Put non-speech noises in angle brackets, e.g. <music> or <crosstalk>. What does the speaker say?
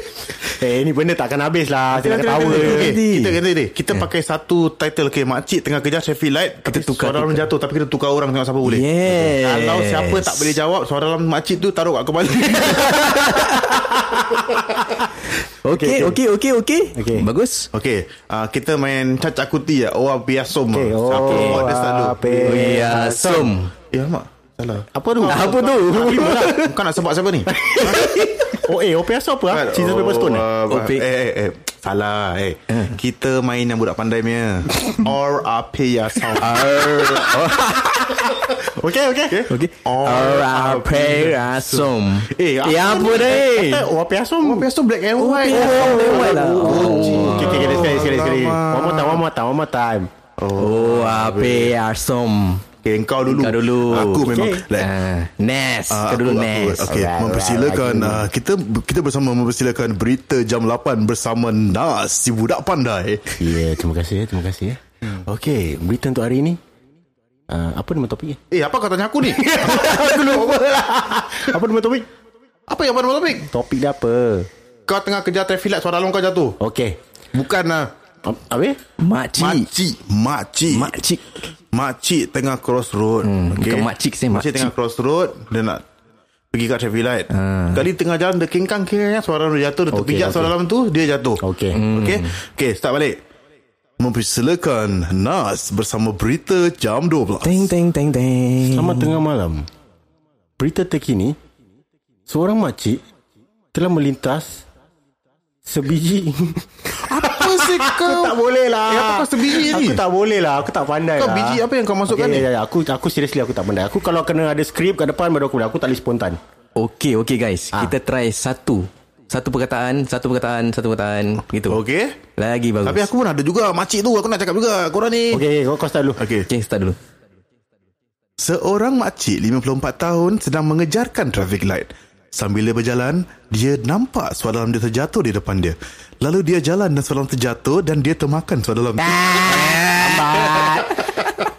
Eh ni benda takkan habis lah Kita nak ketawa okay, Tadi. Kita kena tadi Kita Hmm. pakai satu title Okay makcik tengah kejar traffic light Tapi tukar, suara orang jatuh Tapi kita tukar orang Tengok siapa boleh Yes. Kalau siapa tak boleh jawab Suara dalam makcik tu Taruh kat <laughs> kepala Okey, okey, okey, okey. Okey. Bagus. Okey, uh, kita main cacakuti ya. Oa piasom. Okay, Siapa oh, Oa buat dia selalu. Oh, Piasom. We eh, are some. Ya mak, salah. Apa tu Apa tu? Kau nak sebut siapa ni? <laughs> Oh eh OPS apa ah? Scissor paper stone eh? ah, Opik. eh, eh, eh. Salah eh. Kita main yang budak pandai <laughs> punya. Or apa ya sound. <laughs> Oh. Okay okay Okey. All Ora pera som. Eh, Eh, apa apa ni? <laughs> Oh, Oh OPS tu Piasom black and white. Okay, okay, okay, sekali, sekali, sekali. One more time, one more time, one more time. Oh, pera som. Okay, engkau dulu. Kau dulu. Aku memang Okey. like, Ah, Nes. Lah. Ah, Kau dulu aku- Nes. aku- Okey, Alright, mempersilakan alright, ah, kita kita bersama mempersilakan berita jam 8 bersama Nas si budak pandai. Ya, yeah, terima kasih, terima kasih. Okay, berita untuk hari ini. Uh, apa nama topiknya? Eh, apa kau tanya aku ni? Aku lupa lah. apa nama topik? <laughs> apa yang mana topik? Topik dia apa? Kau tengah kejar traffic light suara long kau jatuh. Okay. Bukan ah. Ab- Habis? Makcik. Makcik, makcik. Makcik. makcik tengah cross road. Hmm, bukan makcik, saya makcik. tengah cross road, dia nak pergi kat traffic light. Hmm. Kali tengah jalan dia kengkang kengkang ya, suara dia jatuh, dia Okey, terpijak okey. suara dalam tu, dia jatuh. Okey. Okey. Okey, start balik. Mempersilakan Nas bersama berita jam 12. Teng teng teng teng. Selamat tengah malam. Berita terkini, seorang makcik telah melintas sebiji. Apa sih kau? tak boleh lah. Eh, apa kau sebiji ni? Aku tak boleh lah. Aku tak pandai Kau lah. biji apa yang kau masukkan ni? okay, Ya, ya, aku aku seriously aku tak pandai. Aku kalau kena ada skrip kat depan baru aku boleh. Aku tak boleh spontan. Okey, okey guys. Ah. Kita try satu. Satu perkataan, satu perkataan, satu perkataan. Gitu. <laughs> Okey. Lagi bagus. Tapi aku pun ada juga makcik tu aku nak cakap juga. Korang ni. Okay, okay kau, kau start dulu. <laughs> Okey. Okey, start dulu. Seorang makcik 54 tahun sedang mengejarkan traffic light. Sambil dia berjalan, dia nampak suara dalam dia terjatuh di depan dia. Lalu dia jalan dan suara dalam terjatuh dan dia termakan suara dalam. Ah. But